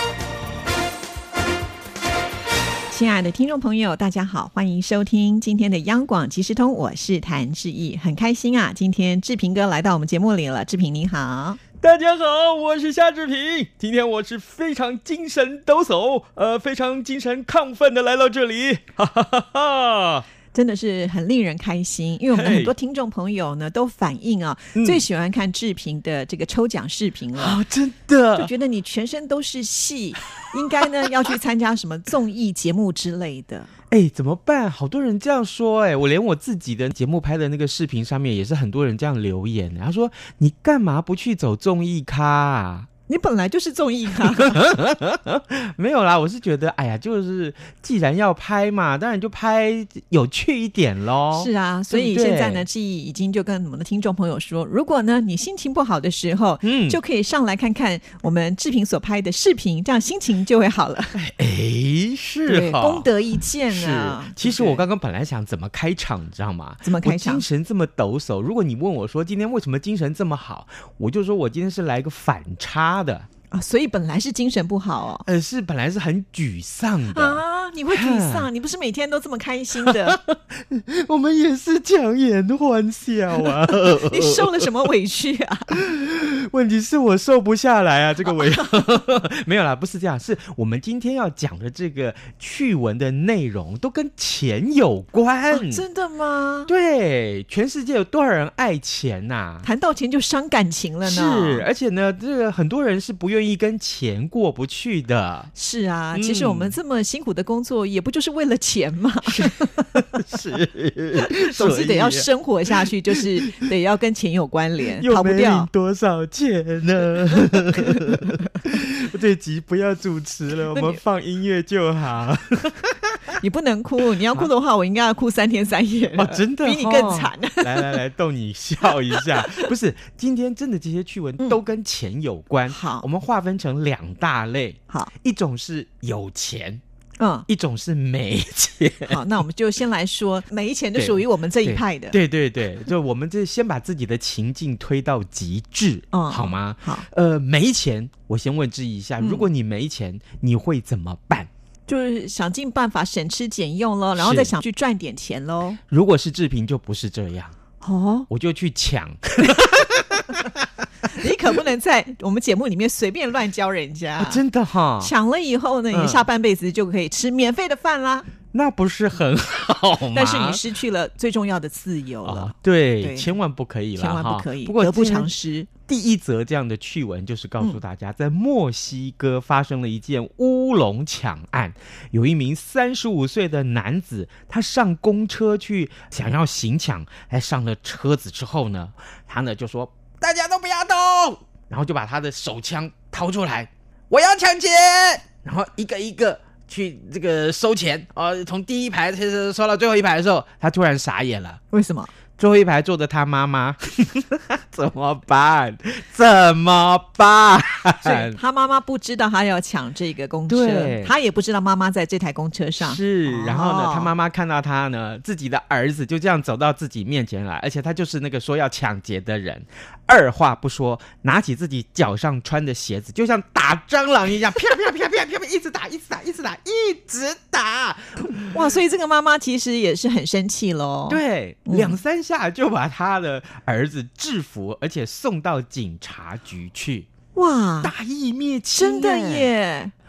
亲爱的听众朋友，大家好，欢迎收听今天的央广即时通，我是谭志毅，很开心啊，今天志平哥来到我们节目里了，志平你好。大家好，我是夏志平。今天我是非常精神抖擞，呃，非常精神亢奋的来到这里， 哈哈哈哈！真的是很令人开心，因为我们的嘿很多听众朋友呢都反映啊，嗯最喜欢看志平的这个抽奖视频了。啊，真就的，觉得你全身都是戏，应该呢要去参加什么综艺节目之类的。哎，怎么办？好多人这样说，哎，我连我自己的节目拍的那个视频上面也是很多人这样留言，他说你干嘛不去走综艺咖、 啊？你本来就是综艺 咖，没有啦，我是觉得，哎呀，就是既然要拍嘛，当然就拍有趣一点喽。是啊，所以对不对现在呢，志毅已经就跟我们的听众朋友说，如果呢你心情不好的时候，嗯就可以上来看看我们志平所拍的视频，这样心情就会好了，哎，是对，哈，功德一件啊是。，其实我刚刚本来想怎么开场，你知道吗？怎么开场我精神这么抖擞，如果你问我说今天为什么精神这么好，我就说我今天是来一个反差的，啊，所以本来是精神不好呃，是本来是很沮丧哦。的，啊，你会沮丧？你不是每天都这么开心 的？我们也是强颜欢笑 啊。你受了什么委屈啊？问题是我瘦不下来啊，这个我 没有啦，不是这样，是我们今天要讲的这个趣闻的内容都跟钱有关。啊真的吗？嗯对，全世界有多少人爱钱呐、谈到钱就伤感情了呢。。是，而且呢，这个很多人是不愿意跟钱过不去的是啊，嗯其实我们这么辛苦的工作，也不就是为了钱嘛，嗯 是，总是得要所以啊生活下去，就是得要跟钱有关联， 又逃不没领掉。多少钱呢？ 这集不要主持了，我那们你放音乐就 好。你不能哭，你要哭的话，我应该要哭三天三夜了哦，真的比你哦更惨。 来来来，逗你笑一 下。不是，今天真的这些趣闻嗯都跟钱有关。好我们划分成两大类，好，一种是有钱，嗯，一种是没钱。好，那我们就先来 说，没钱就属于我们这一派的。对对对，就我们这先把自己的情境推到极致，嗯好吗？好，呃，没钱，我先问质疑一下，嗯如果你没钱，你会怎么办？就是想尽办法省吃俭用喽，然后是再想去赚点钱喽。如果是志平，就不是这样，哦，我就去抢。你可不能在我们节目里面随便乱教人家。啊、真的哈，抢了以后呢，你嗯下半辈子就可以吃免费的饭啦，那不是很好吗？但是你失去了最重要的自由啊了，，对，对千万不可以啦，千万不哈可以，不过得不今天偿失。第一则这样的趣闻就是告诉大家，在墨西哥发生了一件乌龙抢案，有一名三十五岁的男子，他上公车去想要行抢，哎，上了车子之后呢，他呢就说大家都不要动，然后就把他的手枪掏出来，我要抢劫，然后一个一个。去这个收钱呃，从第一排收收收到最后一排的时候，他突然傻眼了，为什么？最后一排坐着他妈妈， 怎么办？怎么办？所以他妈妈不知道他要抢这个公车哎对，他也不知道妈妈在这台公车上。是，然后呢哦？他妈妈看到他呢，自己的儿子就这样走到自己面前来，而且他就是那个说要抢劫的人，二话不说，拿起自己脚上穿的鞋子，就像打蟑螂一样， 啪啪啪啪啪啪，一直打，一直打，一直打，一直打，哦 哇，所以这个妈妈其实也是很生气喽。，对，嗯两三下就把他的儿子制服，而且送到警察局去，哇，大义灭亲，啊真的。耶！